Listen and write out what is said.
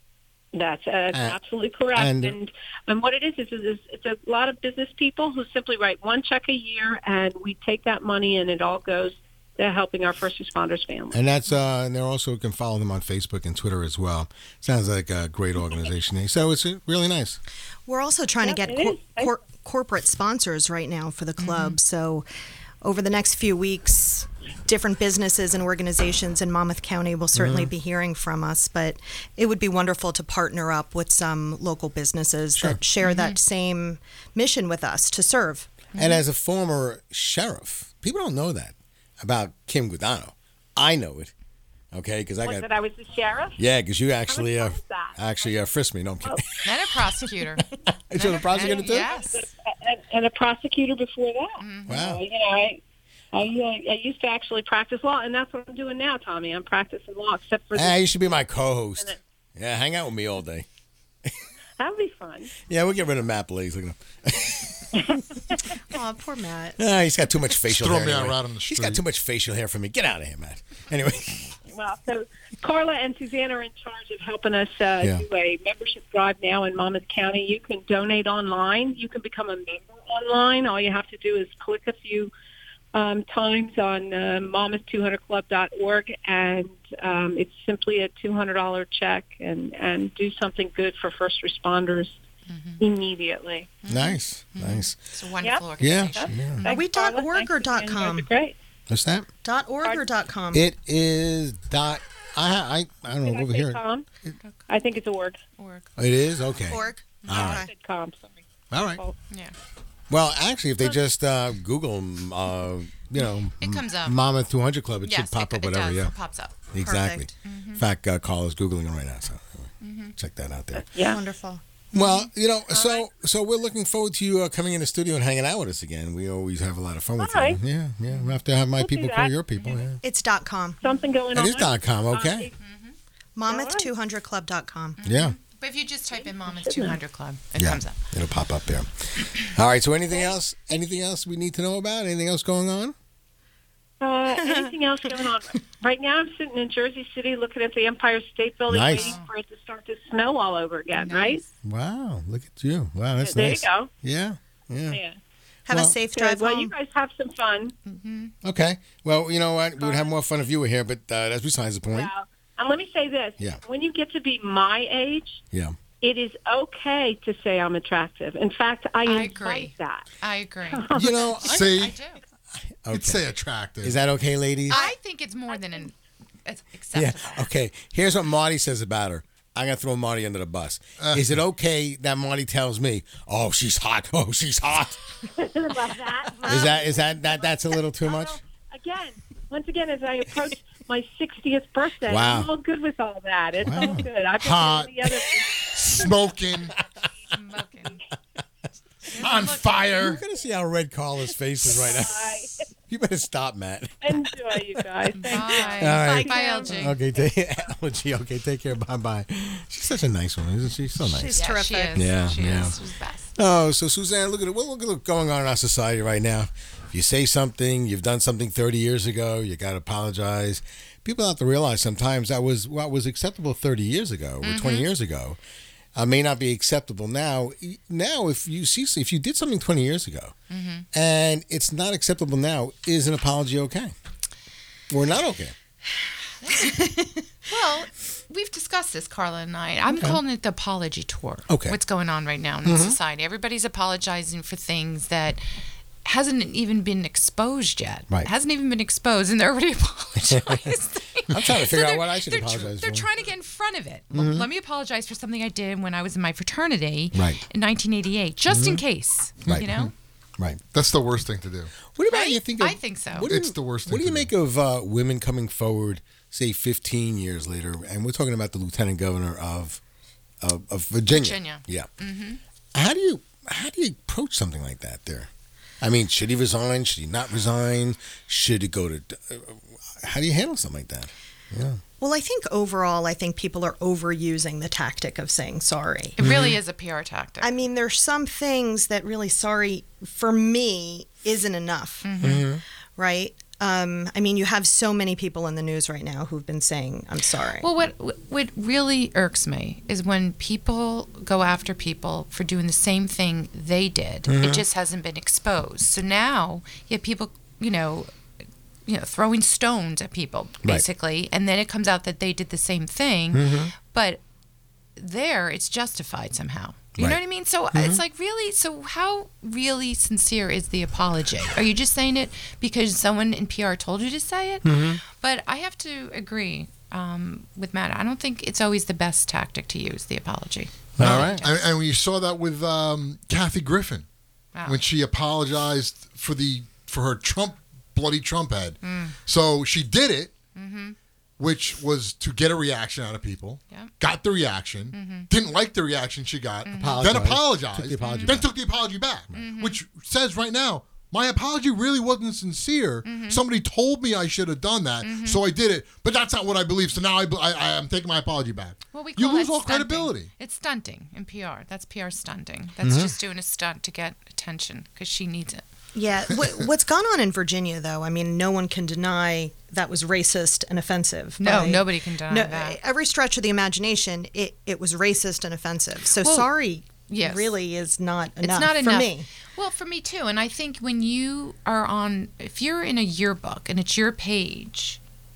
That's uh, absolutely correct. and- And, and what it is is, is it's a lot of business people who simply write one check a year, and we take that money and it all goes to helping our first responders families. And that's uh, and they're also you can follow them on Facebook and Twitter as well. Sounds like a great organization. eh? So it's uh, really nice. We're also trying Yep, to it get cor- is. I- Mm-hmm. cor- corporate sponsors right now for the club. So, over the next few weeks, different businesses and organizations in Monmouth County will certainly Mm-hmm. be hearing from us. But it would be wonderful to partner up with some local businesses that share Mm-hmm. that same mission with us to serve. And as a former sheriff, people don't know that about Kim Gudano. I know it. Okay, because I What, got that I was the sheriff? yeah, because you actually uh, fun is that? Oh, actually uh, frisked me. No, I'm kidding. Then a prosecutor. Is you a prosecutor too? Yes. and, and a prosecutor before that. Wow. So, you know, I, I, uh, I used to actually practice law, and that's what I'm doing now, Tommy. I'm practicing law, except for Ah, this. you should be my co-host. Yeah, hang out with me all day. that'd be fun. Yeah, we'll get rid of Matt Blaze. Look at him. Oh, poor Matt. Ah, he's got too much facial throw hair. me out anyway. right on the He's got too street. much facial hair for me. Get out of here, Matt. Anyway, Mm-hmm. Well, so Carla and Suzanne are in charge of helping us uh, Yeah. do a membership drive now in Monmouth County. You can donate online. You can become a member online. All you have to do is click a few um, times on uh, monmouth200club.org, and um, it's simply a $200 check and, and do something good for first responders Mm-hmm. immediately. nice, Mm-hmm. nice. It's a wonderful Yeah, organization. yeah. Thanks, we dot Carla. org or Thanks, Suzanne. dot com? You guys are Great. What's that? Dot org or dot com? It is dot. I I I don't know Did I Oh, over say here. com? I think it's a org. Org. It is okay. Org. I Okay. said com, sorry. All right. Oh. Yeah. Well, actually, if they just uh, Google, uh, you know, It comes up. Mama 200 Club, it Yes, should pop it, up. it Whatever. does. Yeah. It pops up. Exactly. Perfect. In fact, uh, Carla's googling it right now, so anyway, check that out there. Yeah. Wonderful. Well, you know, so so we're looking forward to you uh, coming in the studio and hanging out with us again. We always have a lot of fun with All you. right. Yeah, yeah. We have to have my We'll do people call that. Mm-hmm. your people. Yeah. It's dot com. Something going It on. Uh, is dot com. Okay. Monmouth200club.com. Mm-hmm. Yeah. But if you just type in Mama's 200 Club, it Yeah. comes up. It'll pop up there. All right. So anything else? Anything else we need to know about? Anything else going on? Uh, anything else going on? Right now, I'm sitting in Jersey City looking at the Empire State Building, Nice. waiting for it to start to snow all over again. Right? Wow. Look at you. Wow. That's there nice. you go. Yeah. Yeah. Yeah. Have Well- a safe Good. drive Well, home. you guys have some fun. Okay. Well, you know what? We would have more fun if you were here, but uh, that's besides the point. Wow. And let me say this: Yeah. when you get to be my age, Yeah. it is okay to say I'm attractive. In fact, I, invite agree. that. I agree. You know, I, See, I do. okay. you'd say attractive. is that okay, ladies? I think it's more than an, it's Yeah. acceptable. Okay. Here's what Marty says about her. I'm gonna throw Marty under the bus. Is it okay that Marty tells me, "Oh, she's hot. Oh, she's hot." Love that. Is that is that that that's a little too much? Again, once again, as I approach my 60th birthday, Wow. I'm all good with all that. It's Wow. all good. I've been Hot. doing the other. Smoking, Smoking. on fire. You're gonna see how red Carla's face is right now. I You better stop, Matt. enjoy you guys. Thank you. Bye. All right. Bye, LG. Okay. Take, LG, okay. Take care. Bye bye. She's such a nice one, isn't she? So nice. She's Yeah, terrific. she is. Yeah, she yeah. is. She's the best. Oh, so Suzanne, look at it. Well, look at going on in our society right now. If you say something, you've done something 30 years ago, you got to apologize. People have to realize sometimes that was what was acceptable 30 years ago or 20 years ago. Uh, may not be acceptable now. E- Now, if you see, if you did something 20 years ago and it's not acceptable now, is an apology okay? Or not okay? Well, we've discussed this, Carla and I. I'm calling it the apology tour. Okay. Mm-hmm. What's going on right now in society? Everybody's apologizing for things that hasn't even been exposed yet. Right. Hasn't even been exposed, and they're already apologizing. I'm trying to figure out they're- what I should they're tr- apologize They're for. Mm-hmm. trying to get in front of it. Well, let me apologize for something I did when I was in my fraternity Right. Mm-hmm. in 1988, just in case. Right. Mm-hmm. You know? right. That's the worst thing to do. What about Right? you think? Of, I think so. What do you, It's the worst What thing do you to make of uh, women coming forward, say, 15 years later? And we're talking about the lieutenant governor of of, of Virginia. Virginia. Yeah. Mm-hmm. How do you how do you approach something like that? There, I mean, should he resign? Should he not resign? Should it go to? uh, How do you handle something like that? Well, I think overall, I think people are overusing the tactic of saying sorry. It really Mm-hmm. is a PR tactic. I mean, there's some things that really sorry for me isn't enough, Mm-hmm. Mm-hmm. right? Um, I mean, you have so many people in the news right now who've been saying, I'm sorry. Well, what what really irks me is when people go after people for doing the same thing they did. It just hasn't been exposed. So now you have people, you know, you know, throwing stones at people basically, and then it comes out that they did the same thing, but there it's justified somehow. You know Right. what I mean? So Mm-hmm. it's like really. So how really sincere is the apology? Are you just saying it because someone in PR told you to say it? Mm-hmm. But I have to agree um, with Matt. I don't think it's always the best tactic to use the apology. All right. And, and we saw that with um, Kathy Griffin Wow. when she apologized Mm. Mm-hmm. for the for her Trump bloody Trump head. So she did it, which was to get a reaction out of people. Yeah. Got the reaction. Mm-hmm. Didn't like the reaction she got. Then Apologized. apologized. Took the apology then back. took the apology back, Mm-hmm. which says right now. My apology really wasn't sincere. Mm-hmm. Somebody told me I should have done that, so I did it. But that's not what I believe. So now I, I, I am taking my apology back. Well, we you call lose that all stunting. credibility. Mm-hmm. It's stunting in PR. That's PR stunting. That's just doing a stunt to get attention because she needs it. Yeah. What, what's gone on in Virginia, though, I mean, no one can deny that was racist and offensive. No, by- nobody can deny No, that. Every stretch of the imagination, it, it was racist and offensive. So Well, sorry yes. really is not enough it's not for enough. me. Well, for me too. And I think when you are on, if you're in a yearbook and it's your page,